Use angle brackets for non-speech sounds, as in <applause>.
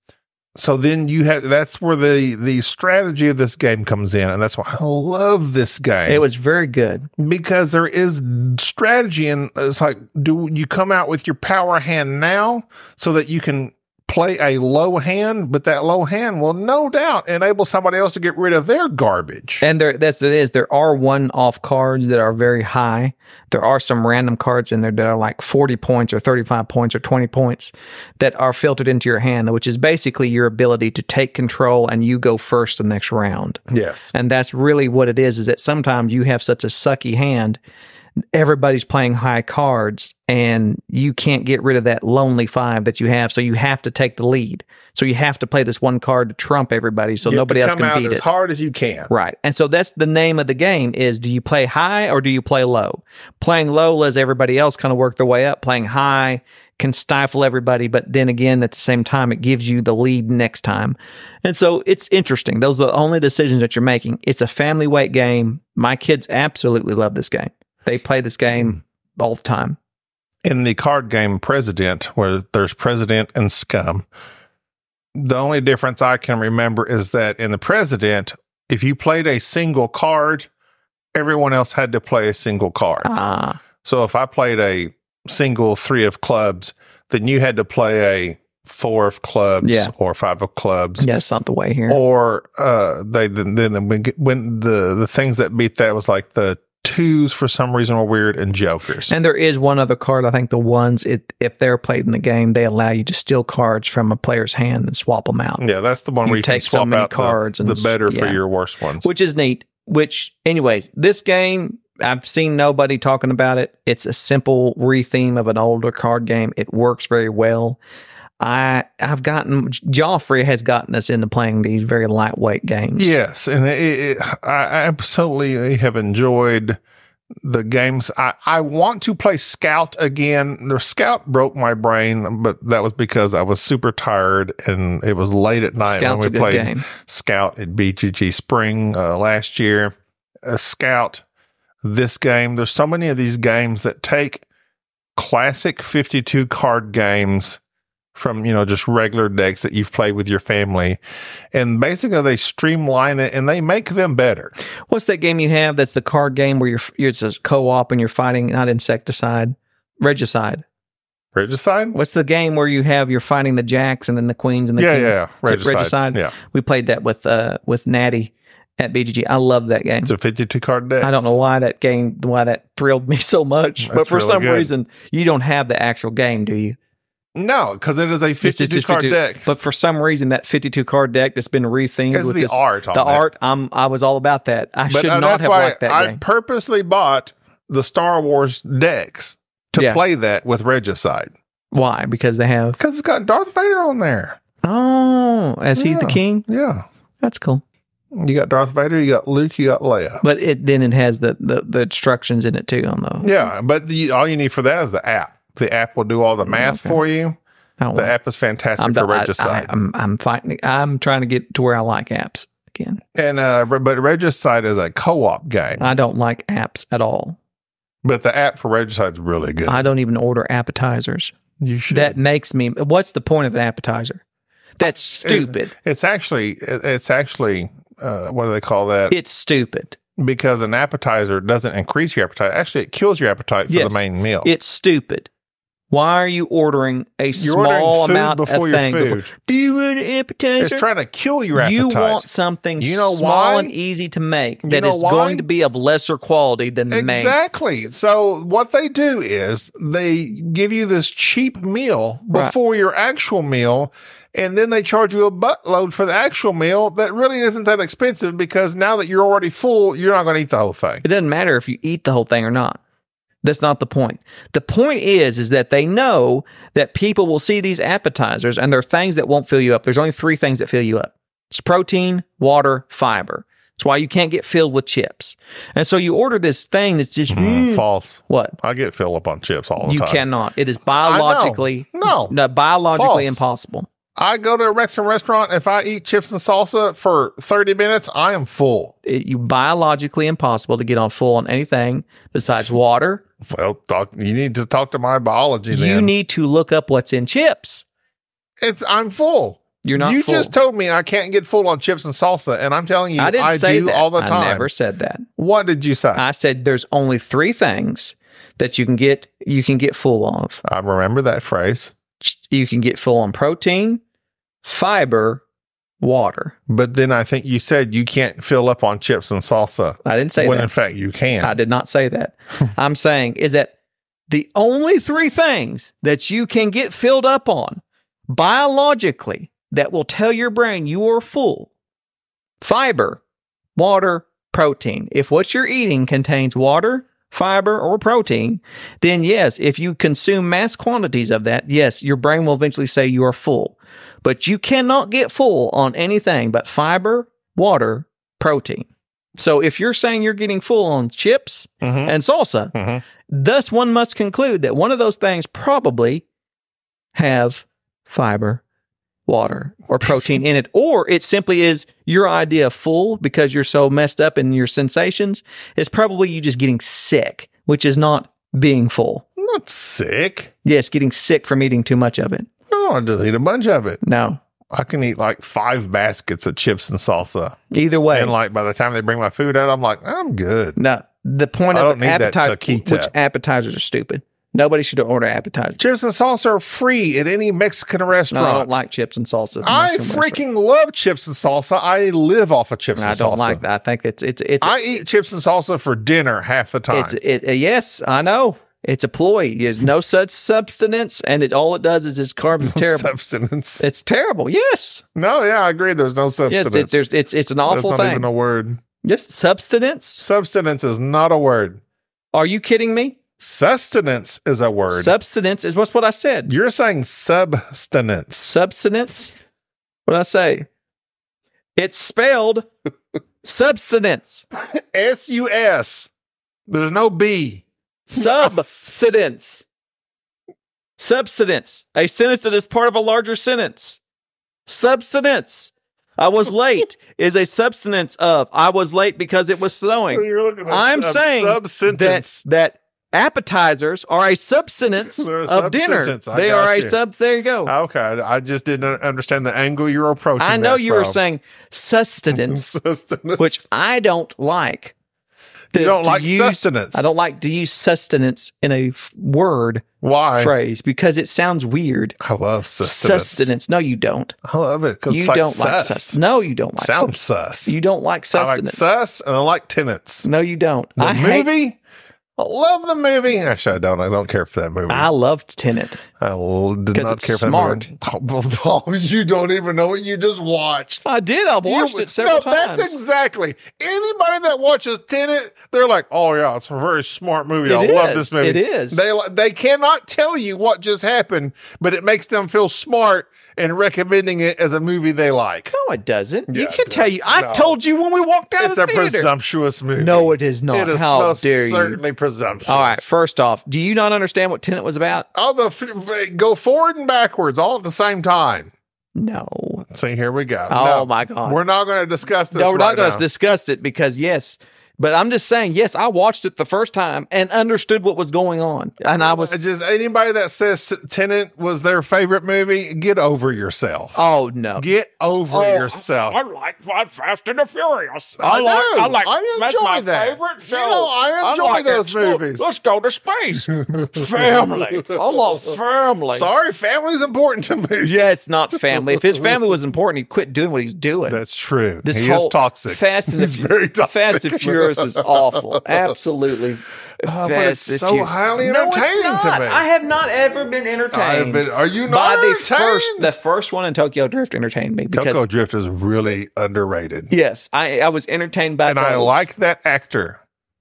so then you have that's where the the strategy of this game comes in and that's why i love this game it was very good because there is strategy and it's like do you come out with your power hand now so that you can play a low hand but that low hand will no doubt enable somebody else to get rid of their garbage and there that's it is there are one off cards that are very high there are some random cards in there that are like 40 points or 35 points or 20 points that are filtered into your hand which is basically your ability to take control and you go first the next round yes And that's really what it is, is that sometimes you have such a sucky hand, everybody's playing high cards, and you can't get rid of that lonely five that you have. So you have to take the lead. So you have to play this one card to trump everybody so You have to nobody else come out can beat as it. hard as you can Right. And so that's the name of the game is do you play high or do you play low? Playing low lets everybody else kind of work their way up. Playing high can stifle everybody, but then again at the same time it gives you the lead next time. And so it's interesting. Those are the only decisions that you're making. It's a family weight game. My kids absolutely love this game. They play this game all the time. in the card game President, where there's President and Scum, the only difference I can remember is that in the President, if you played a single card, everyone else had to play a single card. Ah, So if I played a single three of clubs, then you had to play a four of clubs Yeah. or five of clubs. yeah, it's not the way here. Or uh, they then then when- when the the things that beat that was like the twos for some reason were weird and jokers. And there is one other card. I think the ones it, if they're played in the game, they allow you to steal cards from a player's hand and swap them out, yeah, that's the one You where you can take so swap many out the- cards the, and s- better for yeah. your worst ones. which is neat. Which, anyways, this game I've seen nobody talking about it. It's a simple retheme of an older card game. It works very well. I I've gotten Joffrey has gotten us into playing these very lightweight games. Yes, and it, it, I absolutely have enjoyed the games. I, I want to play Scout again. The Scout broke my brain, but that was because I was super tired and it was late at night Scout's a when we good played game. Scout at BGG Spring uh, last year. Uh, Scout, this game. There's so many of these games that take classic 52 card games from you know just regular decks that you've played with your family and basically they streamline it and they make them better What's that game you have? That's the card game where you're, you're it's a co-op and you're fighting not insecticide, regicide. regicide What's the game where you have you're fighting the jacks and then the queens and the yeah kings? yeah Is it regicide. regicide? yeah We played that with uh with Natty at BGG. I love that game. it's a 52 card deck I don't know why that game why that thrilled me <laughs> so much, but That's for really some good. reason you don't have the actual game, do you? no because it is a It's just- 52 it's card 52 deck But for some reason that 52 card deck that's been rethemed it's with the this, art on the it. art, I'm I was all about that. I should uh, not have liked that I game. purposely bought the Star Wars decks to Yeah. play that with Regicide Why? Because they have because it's got Darth Vader on there. Oh, as he's the Yeah. king. Yeah, That's cool. you got Darth Vader, you got Luke, you got Leia. But it then it has the the, the instructions in it too on the Yeah, but the, all you need for that is the app. The app will do all the math Okay. for you. I don't The want- app is fantastic I'm, for I, Regicide. am I'm fighting. I'm trying to get to where I like apps again. and uh, re- but Regicide is a co-op game, I don't like apps at all. but the app for Regicide is really good. I don't even order appetizers. you should. That makes me. What's the point of an appetizer? That's stupid. it's actually it- it's actually uh, what do they call that? It's stupid. because an appetizer doesn't increase your appetite. Actually, it kills your appetite for Yes. the main meal. It's stupid. Why are you ordering a You're small ordering food amount before of your thing? food. Do you want an It's appetizer? trying to kill your appetite. you want something You know small why? and easy to make You that know is why? going to be of lesser quality than the main. exactly. So what they do is they give you this cheap meal Right. before your actual meal, and then they charge you a buttload for the actual meal that really isn't that expensive because now that you're already full, you're not going to eat the whole thing. It doesn't matter if you eat the whole thing or not. That's not the point. The point is, is that they know that people will see these appetizers and they're things that won't fill you up. There's only three things that fill you up. It's protein, water, fiber. That's why you can't get filled with chips. And so you order this thing that's just Mm, mm, False. what I get fill up on chips all the you time. cannot. It is biologically No. no biologically False. impossible. I go to a Mexican restaurant. If I eat chips and salsa for 30 minutes, I am full. It, you biologically impossible to get on full on anything besides water. Well, talk, you need to talk to my biology then. You need to look up what's in chips. it's I'm full. You're not you full. just told me I can't get full on chips and salsa, and I'm telling you, I I, didn't say do that. all the I time. never said that. What did you say? I, I said there's only three things that you can get you can get full of. remember that phrase, You can get full on protein, fiber, water. but then I think you said you can't fill up on chips and salsa I didn't say when in that. fact you can. I did not say that. I'm saying is that the only three things that you can get filled up on biologically that will tell your brain you are full. Fiber, water, protein. If what you're eating contains water, fiber, or protein, then yes, if you consume mass quantities of that, yes, your brain will eventually say you are full. But you cannot get full on anything but fiber, water, protein. So if you're saying you're getting full on chips Mhm. and salsa, Mhm. thus one must conclude that one of those things probably have fiber, water, or protein in it, or it simply is your idea of full because you're so messed up in your sensations. It's probably you just getting sick, which is not being full. I'm not sick. Yes, getting sick from eating too much of it. No, I just eat a bunch of it. No. I can eat like five baskets of chips and salsa. Either way. And like by the time they bring my food out, I'm like, I'm good. no. The point I of don't an need that E. appetizer, taquito. which appetizers are stupid. Nobody should order appetizers. Chips and salsa are free at any Mexican No, restaurant. I don't like chips and salsa. at I Mexican restaurants. freaking love chips and salsa. I live off of chips I and don't salsa. like that. I think it's it's it's I eat chips and salsa for dinner half the time. <laughs> it's it, uh, yes, I know. It's a ploy. There's no such substance, and it all it does is just <laughs> carbs. It's terrible. substance. It's terrible. Yes, No, yeah, I agree. There's no yes. substance. It, there's it's it's an awful That's not thing. even a word. yes, substance. Substance is not a word. Are you kidding me? Sustenance is a word. Substance is what's what I said. You're saying substance. Substance. What I say? <laughs> It's spelled substance. S U S. There's no B. Subsidence. Subsidence. A sentence that is part of a larger sentence. Subsidence. <laughs> I was late is a substance of I was late because it was snowing. You're looking at I'm sub- saying subsentence. That, that appetizers are a substance They're a of dinner. subsentence. I They got are a you. sub. There you go. Okay, I just didn't understand the angle you were approaching. I know that you were from. saying <laughs> sustenance, sustenance. which I don't like. you don't like sustenance. sustenance. I don't like to use sustenance in a f- word Why? phrase because it sounds weird. I love Sustenance. sustenance. No, you don't. I love it because You it's like don't like sus. sustenance. No, you don't like Sounds sustenance. sus. You don't like I like sustenance. sus and I like tenants. no, you don't. The I hate- movie. I love the movie. Actually, I don't. I don't care for that movie. I loved Tenant. I l- did 'Cause not it's care smart. for that movie. <laughs> Oh, you don't even know what you just watched. I did. I watched You- it several no, times. That's exactly. Anybody that watches Tenet, they're like, "Oh yeah, it's a very smart movie. I It love is. this movie." It is. They li- they cannot tell you what just happened, but it makes them feel smart in recommending it as a movie they like. no, it doesn't. you Yeah, can it tell does. you. I No. told you when we walked out It's of the a theater. presumptuous movie. No, it is It not. is How most dare you? certainly presumptuous. All right. First off, do you not understand what Tenant was about? All the f- f- go forward and backwards all at the same time. No. See, here we go. Oh No, my God. We're not going to discuss this. No, we're right not going now. to discuss it because yes, but I'm just saying yes. I watched it the first time and understood what was going on, and I was It's just anybody that says Tenant was their favorite movie, get over yourself. oh <laughs> no, Get over yourself. Oh, I like Fi- Fast and the Furious. I I, like. do. I like. I that's enjoy my that. Favorite You show. know, I enjoy those explore- movies. Let's go to space. family. I love family. Sorry, family's important to me. yeah, it's not family. If his family was important, he'd quit doing what he's doing. That's true. this he whole is toxic. <laughs> Fast and the He's very toxic. Fast and Furious is awful. Absolutely. Oh, but Fast it's and so Furious. highly No, it's entertaining not. to me. I have not ever been entertained. I have been. Are you by not the entertained? first the first one in Tokyo Drift entertained me because Coco Drift is really underrated, yes, I I was entertained by and I those. like that actor.